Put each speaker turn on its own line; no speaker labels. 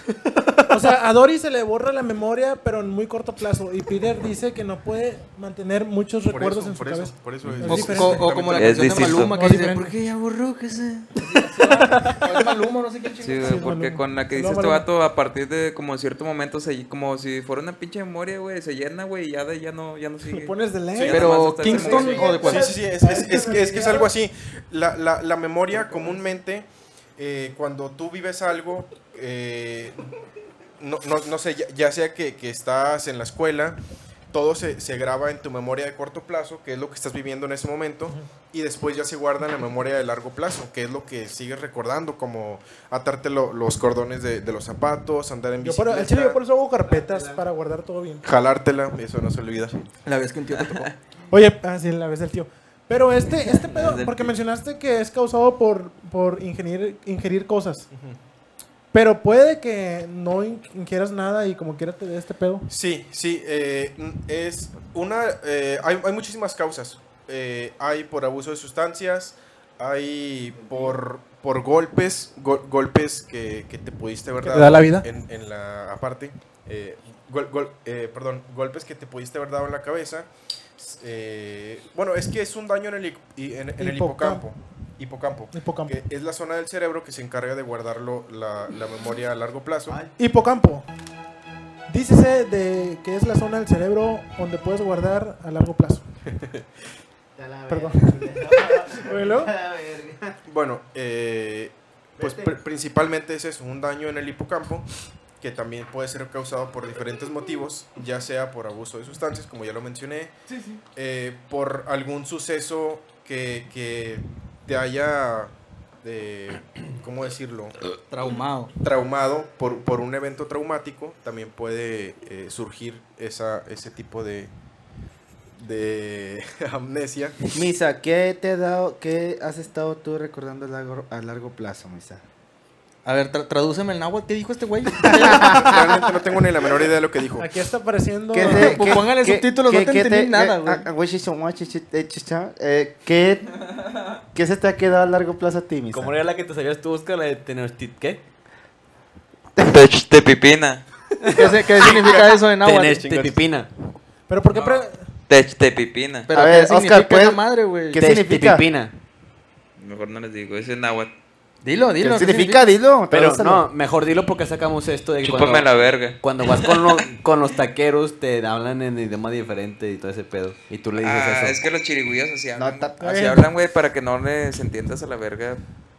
o sea, a Dori se le borra la memoria, pero en muy corto plazo. Y Peter dice que no puede mantener muchos recuerdos
eso,
en su
por eso,
cabeza.
por eso es-
Es
O-
diferente.
o- o como la Es canción de distinto. Maluma
que
O
dice,
diferente.
"¿Por qué ya borró? ¿Qué sé?"
es
Maluma, no sé qué chingados.
Sí, güey,
Sí, es
porque
Maluma.
con la que
No,
dice este
Maluma.
vato, a partir de como cierto momento, se, como si fuera una pinche memoria, güey, se llena, güey, y ya, de- ya no, ya no sigue.
pones de ley.
Sí,
Pero,
nada más hasta ese
¿Kingston
momento.
o de cuál?
Sí, sí, sí, es, es- es que, es que es algo así. La, la- la memoria comúnmente, eh, cuando tú vives algo, eh, no, no- no sé, ya, ya sea que, que estás en la escuela, todo se, se graba en tu memoria de corto plazo, que es lo que estás viviendo en ese momento, y después ya se guarda en la memoria de largo plazo, que es lo que sigues recordando, como atarte lo- los cordones de, de los zapatos, andar en
Yo por,
bicicleta,
al chile yo por eso hago carpetas para guardar todo bien.
jalártela, eso no se olvida.
La vez que un tío te tocó.
Oye, ah, sí, la vez del tío. Pero este, este pedo,
del
porque mencionaste que es causado por, por ingerir, ingerir cosas. Pero puede que no in- ingieras nada y como quiera te dé este pedo.
Sí, sí, eh, mm, es una, eh, hay, hay muchísimas causas. Eh, hay por abuso de sustancias, hay por, por golpes, gol- golpes que, que te pudiste haber
Que te
dado
da la vida.
En, en la aparte, eh, gol- gol- eh, perdón, golpes que te pudiste haber dado en la cabeza. S- eh, bueno, es que es un daño en el, hic- y- en, en el
Hipocampo.
hipocampo. Hipocampo. Que es la zona del cerebro que se encarga de guardarlo la, la memoria a largo plazo.
Hipocampo. Dícese de que es la zona del cerebro donde puedes guardar a largo plazo. Perdón. Bueno.
Bueno, eh, pues pr- principalmente ese es un daño en el hipocampo que también puede ser causado por diferentes motivos, ya sea por abuso de sustancias, como ya lo mencioné, eh, por algún suceso que, que te haya, eh, ¿cómo decirlo?
Traumado.
Traumado por, por un evento traumático, también puede eh, surgir esa, ese tipo de, de amnesia.
Misa, ¿qué te ha dado, qué has estado tú recordando a largo, a largo plazo, Misa?
A ver, tra- tradúceme el náhuatl. ¿Qué dijo este güey?
Realmente no tengo ni la menor idea de lo que dijo.
Aquí está apareciendo.
¿Qué te-
Pues
qué-
póngale
qué-
subtítulos, no
qué-
te
qué
entendí nada,
eh,
güey.
ah, ah, güey, sí, son guachis, chi- eh, chicha, eh, ¿Qué qué se te ha quedado a largo plazo a ti, Misa?
¿Cómo era la que te sabías tú, Oscar? La de Tenochtit, ¿qué?
Te pipina.
¿Qué, se- qué significa eso en náhuatl?
Tenochtitipina.
Pero ¿por qué pre-
Te, te pipina.
Pero ¿qué significa
pues,
esa madre, güey?
Te-
Pipina.
Mejor no les digo, ese es náhuatl.
Dilo,
dilo,
¿Qué significa? Dilo.
Pero
tradúcelo.
no, mejor dilo porque sacamos esto de que
Chúpame
cuando-
la verga.
Cuando vas con, lo- con los taqueros te hablan en idioma diferente y todo ese pedo. Y tú le dices
Ah,
eso.
es que los chirigüillos así hablan.
ta-
así
eh.
hablan, güey, para que no les entiendas a la verga.